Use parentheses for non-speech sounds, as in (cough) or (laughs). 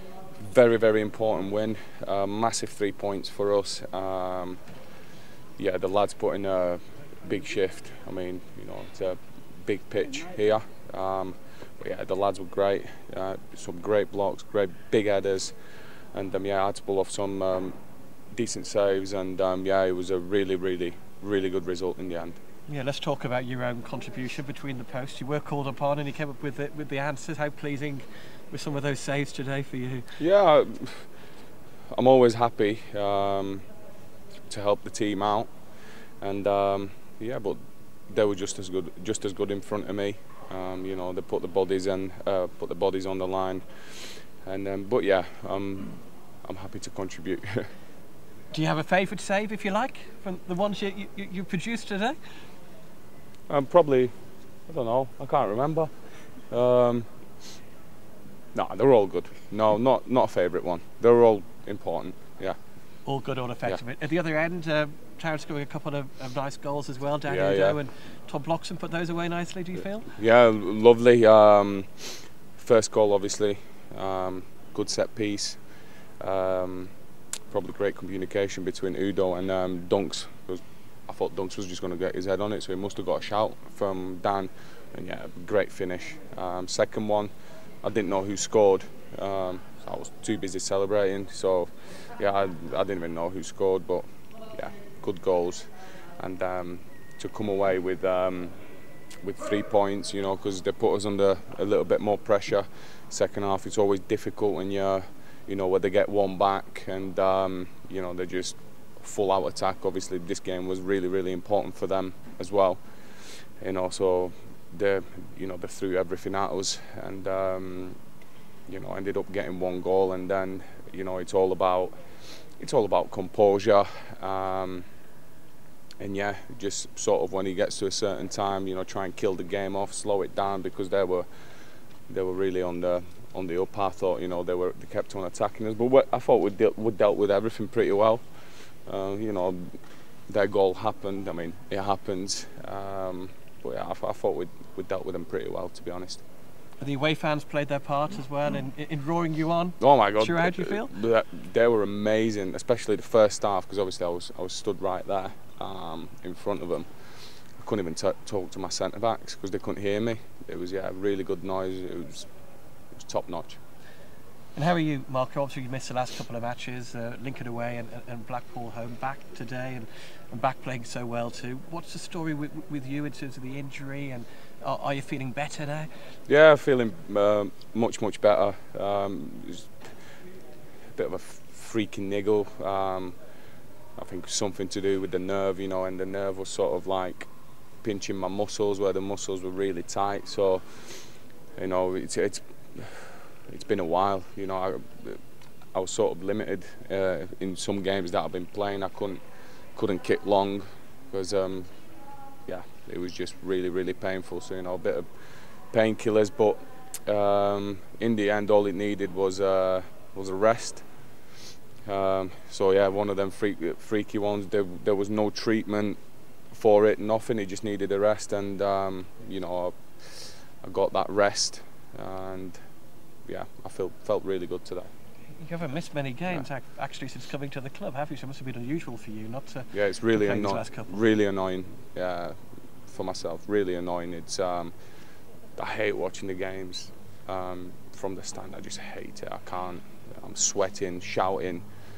very, very important win. Uh, massive three points for us. Um, yeah, the lads put in a big shift. I mean, you know, it's a big pitch here. Um, but yeah, the lads were great. Uh, some great blocks, great big headers, and um, yeah, I had to pull off some um, decent saves, and um, yeah, it was a really, really, really good result in the end. Yeah, let's talk about your own contribution between the posts. You were called upon, and you came up with the, with the answers. How pleasing were some of those saves today for you? Yeah, I'm always happy um, to help the team out, and um, yeah, but they were just as good, just as good in front of me. Um, you know, they put the bodies in, uh, put the bodies on the line, and um, but yeah, I'm I'm happy to contribute. (laughs) Do you have a favourite save, if you like, from the ones you, you, you produced today? Um, probably, I don't know, I can't remember. Um, no, they're all good. No, not not a favourite one. They're all important. Yeah. All good, all effective. Yeah. At the other end, um, Towers scoring a couple of, of, nice goals as well. Daniel yeah, yeah. and Tom Bloxham put those away nicely. Do you feel? Yeah, lovely. Um, first goal, obviously, um, good set piece. Um, probably great communication between Udoh and um, Dunks. I thought Dunks was just going to get his head on it, so he must have got a shout from Dan. And yeah, great finish. Um, second one, I didn't know who scored. Um, I was too busy celebrating, so yeah, I, I, didn't even know who scored. But yeah, good goals, and um, to come away with um, with three points, you know, because they put us under a little bit more pressure. Second half, it's always difficult when you're you know, where they get one back and, um, you know, they're just full out attack. Obviously, this game was really, really important for them as well. You know, so they, you know, they threw everything at us and, um, you know, ended up getting one goal. And then, you know, it's all about, it's all about composure. Um, and yeah, just sort of when he gets to a certain time, you know, try and kill the game off, slow it down because they were, they were really on the on the up. I thought you know they were they kept on attacking us, but I thought we dealt, we dealt with everything pretty well. Uh, you know, their goal happened. I mean, it happens. Um, but yeah, I, I thought we we dealt with them pretty well, to be honest. The away fans played their part as well in, in roaring you on. Oh my God! Sure, how do you feel? They were amazing, especially the first half, because obviously I was I was stood right there um, in front of them. I couldn't even talk to my centre backs because they couldn't hear me. It was yeah, really good noise. It was top notch. And how are you, Mark? Obviously, you missed the last couple of matches, uh, Lincoln away and, and, Blackpool home. Back today and, and back playing so well too. What's the story with, with you in terms of the injury and are, are you feeling better now? Yeah, feeling uh, much much better. Um, a bit of a freaking niggle. Um, I think something to do with the nerve, you know, and the nerve was sort of like pinching my muscles where the muscles were really tight. So, you know, it's, it's it's been a while. You know, I, I was sort of limited uh, in some games that I've been playing. I couldn't couldn't kick long because um, yeah, it was just really really painful. So you know, a bit of painkillers, but um, in the end, all it needed was uh, was a rest. Um, so yeah, one of them freak, freaky ones. There, there was no treatment for it, nothing. It just needed a rest, and um, you know, I, I got that rest and yeah, I felt felt really good today. You haven't missed many games yeah. actually since coming to the club, have you? So it must have been unusual for you not to. Yeah, it's really annoying. Really annoying. Yeah, for myself, really annoying. It's um, I hate watching the games um, from the stand. I just hate it. I can't. I'm sweating, shouting.